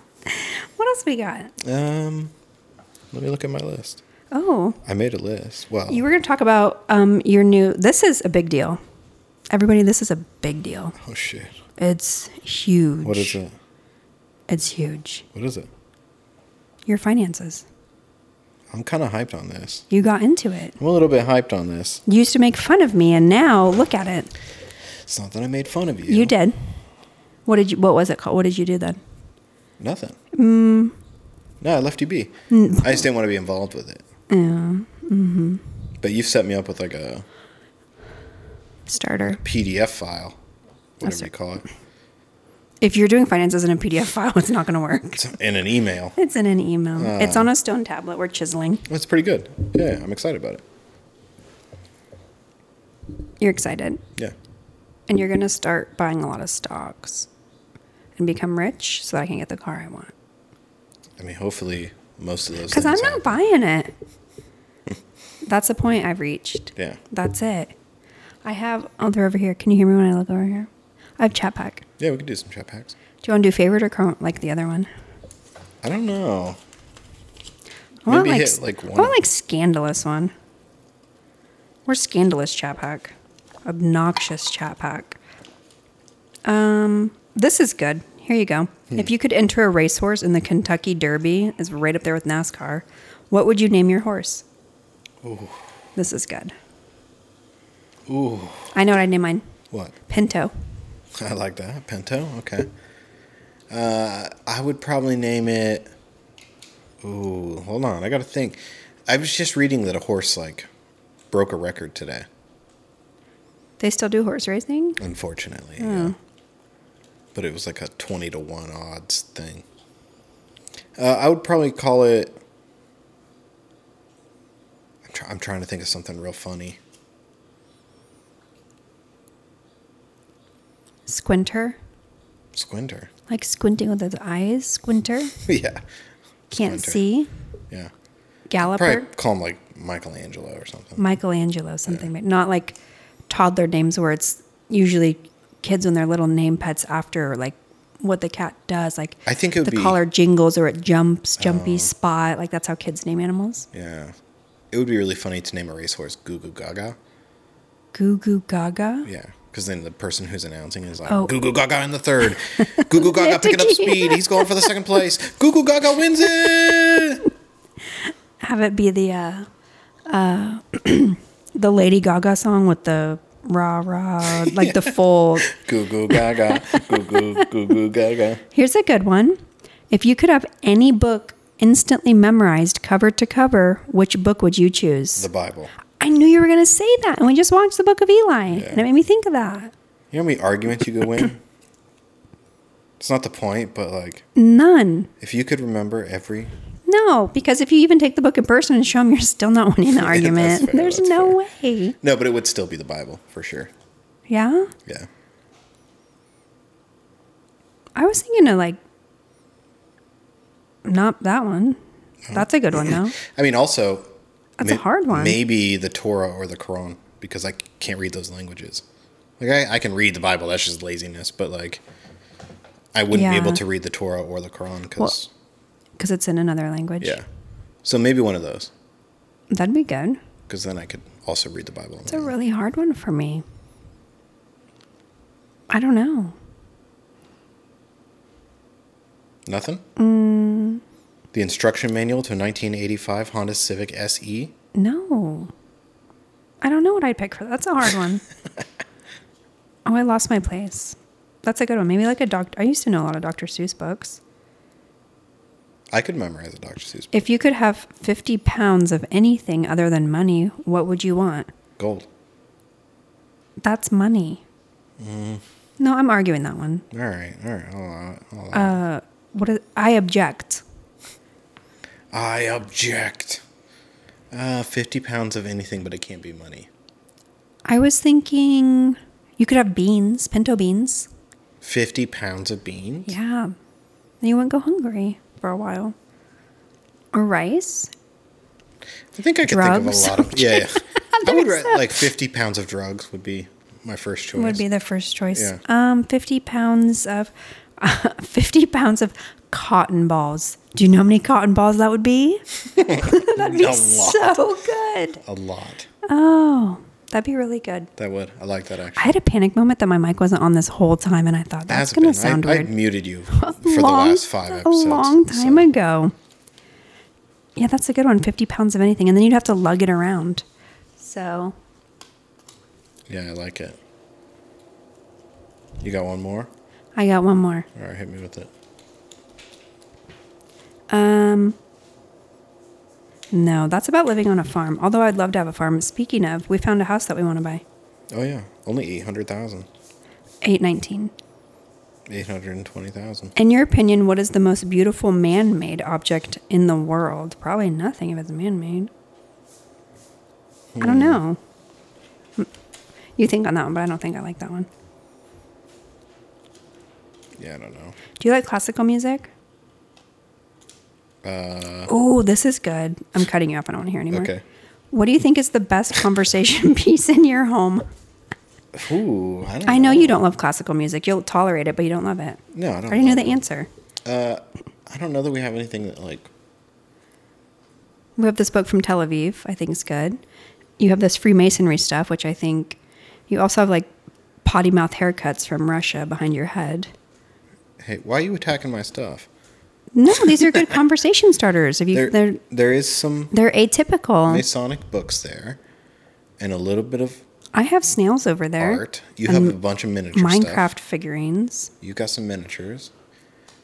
What else we got? Um, let me look at my list. Oh, I made a list. Well, you were going to talk about um, your new. This is a big deal. Everybody, this is a big deal. oh shit. It's huge. What is it? It's huge. What is it? Your finances. I'm kind of hyped on this. You got into it. I'm a little bit hyped on this. You used to make fun of me, and now look at it. It's not that I made fun of you. You did. What did you? What was it called? What did you do then? Nothing. Mm. No, I left you be. I just didn't want to be involved with it. Yeah, mhm. But you've set me up with like a Starter. PDF file, whatever sir. you call it, If you're doing finances in a PDF file, it's not going to work. It's in an email. It's in an email. it's on a stone tablet. We're chiseling. That's pretty good. Yeah, I'm excited about it. You're excited, Yeah. and you're going to start buying a lot of stocks, and become rich so that I can get the car I want. I mean, hopefully most of those. Because I'm things happen. not buying it. That's the point I've reached. Yeah. That's it. I have. Oh, they're over here. Can you hear me when I look over here? I have chat pack. Yeah, we could do some chat packs. Do you want to do favorite or chron- like the other one? I don't know. I want Maybe like, hit, s- like, I one. want like scandalous one. Or scandalous chat pack. Obnoxious chat pack. Um, this is good. Here you go. Hmm. If you could enter a racehorse in the Kentucky Derby, is right up there with NASCAR. What would you name your horse? This is good. Ooh, I know what I'd name mine. what? Pinto. I like that. Pinto. Okay. Uh, I would probably name it. Ooh, hold on. I got to think. I was just reading that a horse like broke a record today. They still do horse racing? Unfortunately. yeah. But it was like a twenty to one odds thing. Uh, I would probably call it. I'm, try- I'm trying to think of something real funny. Squinter. Squinter. Like squinting with his eyes. Squinter. yeah. Can't Squinter. see. Yeah. Galloper. Probably call him like Michelangelo or something. Michelangelo, something, but not like toddler names where it's usually kids when they're little name pets after like what the cat does, like I think it would the be- Oh. collar jingles or it jumps, jumpy spot, like that's how kids name animals. Yeah. It would be really funny to name a racehorse Goo Goo Gaga. Goo Goo Gaga. Yeah. Because then the person who's announcing is like, Oh. Goo Goo Gaga in the third. Goo Goo Gaga picking up Dickie. speed. He's going for the second place. Goo Goo Gaga wins it. Have it be the uh, uh, the Lady Gaga song with the rah rah, like the full. Goo Goo Gaga. Goo Goo Goo Goo Gaga. Here's a good one. If you could have any book instantly memorized cover to cover, which book would you choose? The Bible. I knew you were going to say that. And we just watched the book of Eli. And it made me think of that. You know how many arguments you could win? It's not the point, but like, None. if you could remember every. No, because if you even take the book in person and show them, you're still not winning the that's argument. fair, There's that's no way. No, but it would still be the Bible for sure. Yeah. Yeah. I was thinking of like, not that one. Mm. That's a good one, though. I mean, also. That's a hard one. Maybe the Torah or the Quran because I c- can't read those languages. Like I, I can read the Bible. That's just laziness. But like, I wouldn't be able Yeah. to read the Torah or the Quran because Because it's in another language. yeah. So maybe one of those That'd be good. because then I could also read the Bible. It's a really hard one for me. I don't know. Nothing. Mm. The instruction manual to a 1985 Honda Civic E? SE. No. I don't know what I'd pick for that. That's a hard one. oh, I lost my place. That's a good one. Maybe like a doctor. I used to know a lot of Dr. Seuss books. I could memorize a Dr. Seuss book. If you could have 50 pounds of anything other than money, what would you want? Gold. That's money. No, I'm arguing that one. All right, all right. I'll allow it, I'll allow it. What is, I object. I object. Uh, 50 pounds of anything, but it can't be money. I was thinking you could have beans, pinto beans. 50 pounds of beans? Yeah. Then you wouldn't go hungry for a while. Or rice. I think I could Drugs? think of a lot of yeah. yeah. I would Drugs. ra- like fifty pounds of drugs would be my first choice. would be the first choice. Yeah. Um, fifty pounds of fifty pounds of cotton balls. Do you know how many cotton balls that would be? that'd Be a lot. so good. a lot. Oh, that'd be really good. That would. I like that I actually. had a panic moment that my mic wasn't on this whole time, and I thought that's Hasn't gonna been. sound I, I weird. muted you for the Long- last five episodes. A long time so- ago. Yeah, that's a good one. Fifty pounds of anything, and then you'd have to lug it around. So Yeah, I like it. You got one more? I got one more. All right, hit me with it. Um, no, that's about living on a farm. Although I'd love to have a farm. Speaking of, we found a house that we want to buy. Oh yeah, only 800,000. Eight nineteen. 820,000. In your opinion, what is the most beautiful man-made object in the world? Probably nothing if it's man-made. I don't know. Hmm. You think on that one, but I don't think I like that one. Yeah, I don't know. Do you like classical music? Uh, oh, this is good. I'm cutting you off. I don't want to hear anymore. Okay. What do you think is the best conversation piece in your home? Ooh, I don't I know you don't love classical music. You'll tolerate it, but you don't love it. No, I I don't. already know know. the answer. I don't know that we have anything that like We have this book from Tel Aviv. I think is good. You have this Freemasonry stuff, which I think. You also have like potty mouth haircuts from Russia behind your head. Hey, why are you attacking my stuff? No, these are good conversation starters. If you, There, they're there is some they're atypical. Masonic books there, and a little bit of I have snails over there. Um, art. You have a bunch of miniature Minecraft stuff. figurines. You got some miniatures.